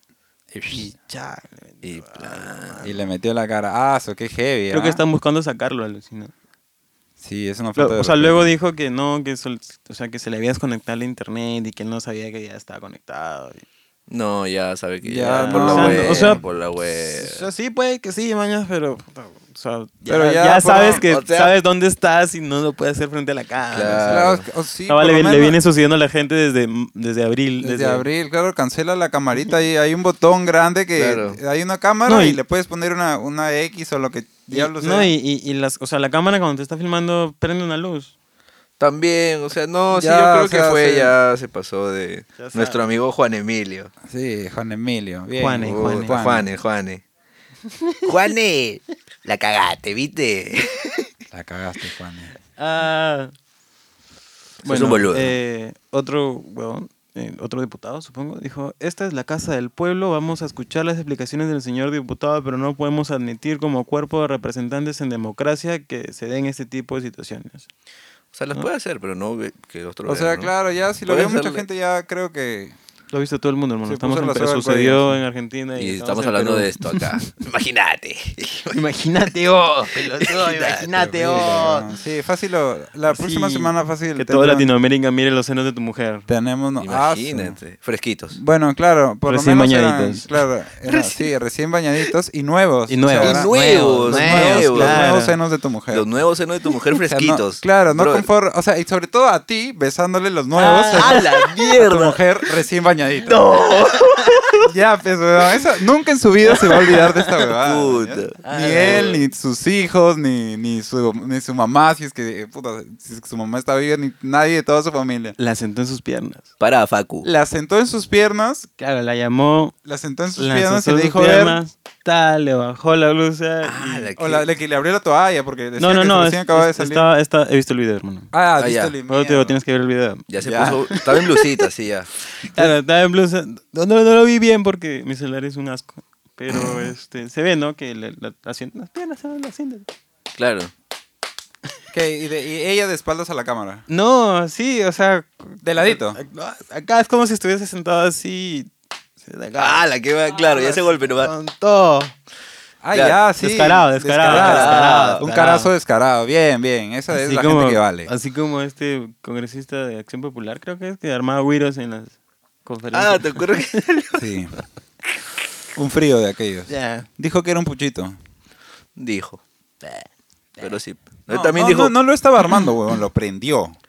Y ya. Y plan. Y le metió la cara. Ah, eso qué heavy. Creo que ¿ah? están buscando sacarlo, alucina. Sí, es una Lo- falta de o sea, respeto. luego dijo que no, que, sol- o sea, que se le había desconectado el internet y que él no sabía que ya estaba conectado. y- No, ya sabe que Ya, ya, por la no. web, O sea, por la web. O sea, sí, puede que sí, mañas, pero. puta, o sea, ya, Pero ya, ya por- sabes que o sea- sabes dónde estás y no lo puedes hacer frente a la cámara. Claro. Ah, Claro, o sí, Ah, por vale, lo le, le menos viene sucediendo a la gente desde, desde abril. Desde abril, claro, cancela la camarita y hay un botón grande que Claro. hay una cámara No, y, y- le puedes poner una, una X o lo que Y- diablos eh. sea. no, y, y- y las, o sea, la cámara cuando te está filmando prende una luz. También, o sea, no, sí, Ya, yo creo o sea, que fue, se- ya se pasó de Ya sabe. nuestro amigo Juan Emilio. Sí, Juan Emilio. Bien. Juane, Uh, Juane. Juane, Juane. Juane, la cagaste, ¿viste? La cagaste, Juane. Ah. un boludo. eh, otro huevón, eh, otro diputado, supongo, dijo: Esta es la casa del pueblo, vamos a escuchar las explicaciones del señor diputado, pero no podemos admitir como cuerpo de representantes en democracia que se den este tipo de situaciones. O sea, las puede hacer, pero no que- que otro O sea, vean, ¿no? claro, ya si lo Puede vio mucha hacerle- gente, ya creo que. Lo ha visto todo el mundo, hermano. Se Estamos puso en la Perú, soga al cuello, sucedió sí. en Argentina. Y estamos hablando de esto acá. Imagínate. Imagínate, oh, pelotudo, imagínate, imagínate, oh. Sí, fácil. lo- la próxima semana, fácil. Que toda tendrán- Latinoamérica mire los senos de tu mujer. Tenemos. no- ah, su- Imagínate. Fresquitos. Bueno, claro, por Recién lo menos eran- bañaditos. claro, era- sí, recién bañaditos y nuevos. Y nuevos. eran- Y nuevos, los nuevos, los claro. nuevos senos de tu mujer. Los nuevos senos de tu mujer O sea, no- fresquitos. claro, no Bro, conforme, o sea, y sobre todo a ti besándole los nuevos Ah, senos a la de tu mujer recién bañadita. No. ya, pues, weón, eso- nunca en su vida se va a olvidar de esta huevada. Puta. ¿ya? Ah, Ni él, ni sus hijos, ni, ni, su, ni su mamá, si es que, eh, puta, si es que su mamá está viva, ni nadie de toda su familia. La sentó en sus piernas. Para Facu. La sentó en sus piernas, Claro, la llamó, la sentó en sus la piernas sentó y en sus le dijo, "A ver, piernas, tal, le bajó la blusa. Ah, y- la O la, que- la que le abrió la toalla porque decía No, no, que no, recién es- acababa de es- salir. estaba- está- he visto el video, hermano. Ah, Ah, viste ya. el No te miedo. digo, tienes que ver el video. Ya se Ya. puso. Estaba en blusita, sí, ya. Claro, estaba en blusa. No, no, no lo vi bien porque mi celular es un asco. Pero este, se ve, ¿no? Que le- la- la sienta- las piernas se van haciendo. Claro. Que- y, de- y ella de espaldas a la cámara. No, sí, o sea. De ladito. Acá es como si estuviese sentado así. se da acá, Ah, la que va, claro, ya se golpe no va. Con todo. Ah, Ya, ya, sí. descarado, descarado, descarado, Un descarado. carazo descarado. Bien, bien. Esa es la gente que vale. Así como este congresista de Acción Popular, creo que es, que armaba güiros en las conferencias. Ah, te acuerdas que. Sí. Un frío de aquellos. Ya. Dijo que era un puchito. dijo. Pero sí. Eh, No, Él también no, dijo. No, no lo estaba armando, huevón. Lo prendió.